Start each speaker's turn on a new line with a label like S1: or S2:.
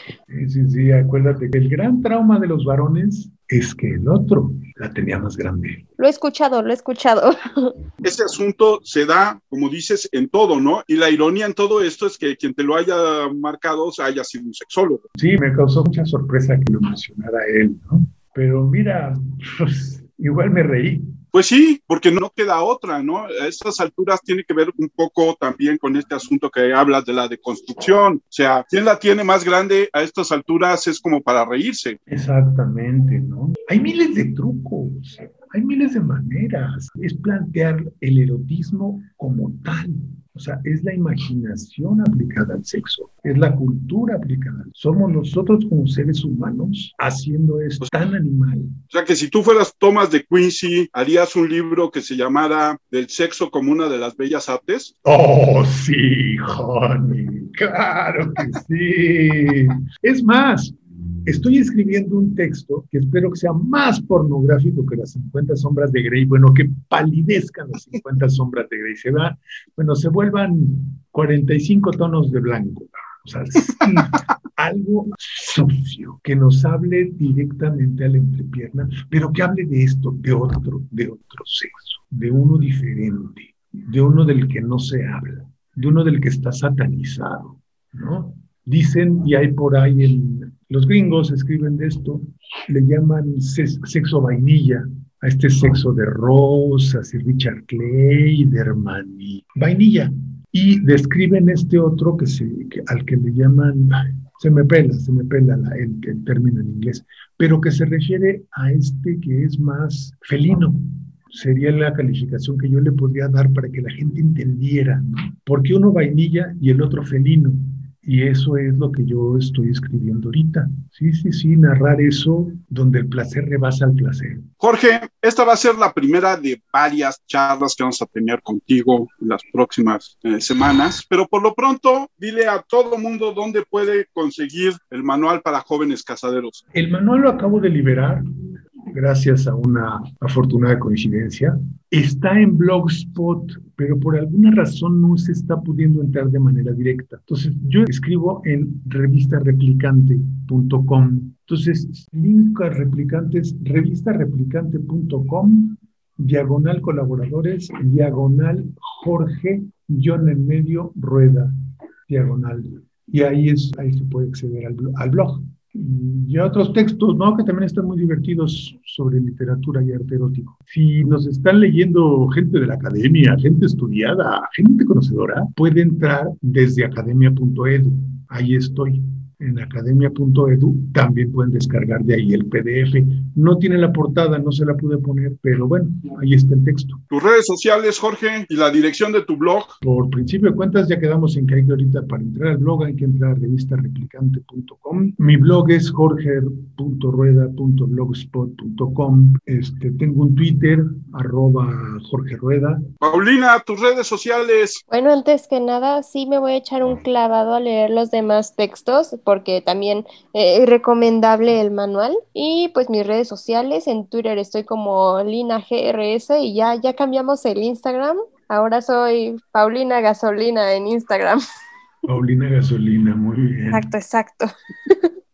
S1: Sí, sí, sí, acuérdate que el gran trauma de los varones es que el otro la tenía más grande.
S2: Lo he escuchado, lo he escuchado.
S3: Ese asunto se da, como dices, en todo, ¿no? Y la ironía en todo esto es que quien te lo haya marcado haya sido un sexólogo.
S1: Sí, me causó mucha sorpresa que lo mencionara él, ¿no? Pero mira, pues igual me reí
S3: pues sí, porque no queda otra, ¿no? A estas alturas tiene que ver un poco también con este asunto que hablas de la deconstrucción. O sea, quien la tiene más grande a estas alturas es como para reírse.
S1: Exactamente, ¿no? Hay miles de trucos, hay miles de maneras. Es plantear el erotismo como tal. O sea, es la imaginación aplicada al sexo, es la cultura aplicada. Somos nosotros como seres humanos haciendo esto tan animal.
S3: O sea, que si tú fueras Thomas de Quincy, harías un libro que se llamara Del sexo como una de las bellas artes.
S1: Oh, sí, Honey, claro que sí. Es más, Estoy escribiendo un texto que espero que sea más pornográfico que las 50 sombras de Grey, bueno, que palidezcan las 50 sombras de Grey, se va, bueno, se vuelvan 45 tonos de blanco. O sea, algo sucio, que nos hable directamente a la entrepierna, pero que hable de esto, de otro, de otro sexo, de uno diferente, de uno del que no se habla, de uno del que está satanizado, ¿no? Dicen, y hay por ahí en, los gringos escriben de esto, le llaman sexo vainilla, a este sexo de rosas y Richard Clay, de Hermani, vainilla. Y describen este otro que se, al que le llaman, se me pela, se me pela el, el término en inglés, pero que se refiere a este que es más felino, sería la calificación que yo le podría dar para que la gente entendiera, ¿no? ¿Por qué uno vainilla y el otro felino? Y eso es lo que yo estoy escribiendo ahorita. Sí, sí, sí, narrar eso donde el placer rebasa al placer.
S3: Jorge, esta va a ser la primera de varias charlas que vamos a tener contigo en las próximas eh, semanas, pero por lo pronto dile a todo mundo dónde puede conseguir el manual para jóvenes casaderos.
S1: El manual lo acabo de liberar gracias a una afortunada coincidencia. Está en Blogspot, pero por alguna razón no se está pudiendo entrar de manera directa. Entonces, yo escribo en revistareplicante.com. Entonces, link a replicantes, revistareplicante.com, diagonal colaboradores, diagonal Jorge, guion en medio, rueda, diagonal. Y ahí, es, ahí se puede acceder al, al blog. Y otros textos, ¿no? Que también están muy divertidos sobre literatura y arte erótico. Si nos están leyendo gente de la academia, gente estudiada, gente conocedora, puede entrar desde academia.edu. Ahí estoy en academia.edu, también pueden descargar de ahí el PDF. No tiene la portada, no se la pude poner, pero bueno, ahí está el texto.
S3: Tus redes sociales, Jorge, y la dirección de tu blog.
S1: Por principio de cuentas, ya quedamos en que hay que ahorita para entrar al blog hay que entrar a revistareplicante.com. Mi blog es jorge.rueda.blogspot.com. Este, tengo un Twitter, arroba Jorge Rueda.
S3: Paulina, tus redes sociales.
S2: Bueno, antes que nada, sí me voy a echar un clavado a leer los demás textos porque también eh, es recomendable el manual. Y pues mis redes sociales, en Twitter estoy como Lina GRS y ya, ya cambiamos el Instagram. Ahora soy Paulina Gasolina en Instagram.
S1: Paulina Gasolina, muy bien.
S2: Exacto, exacto.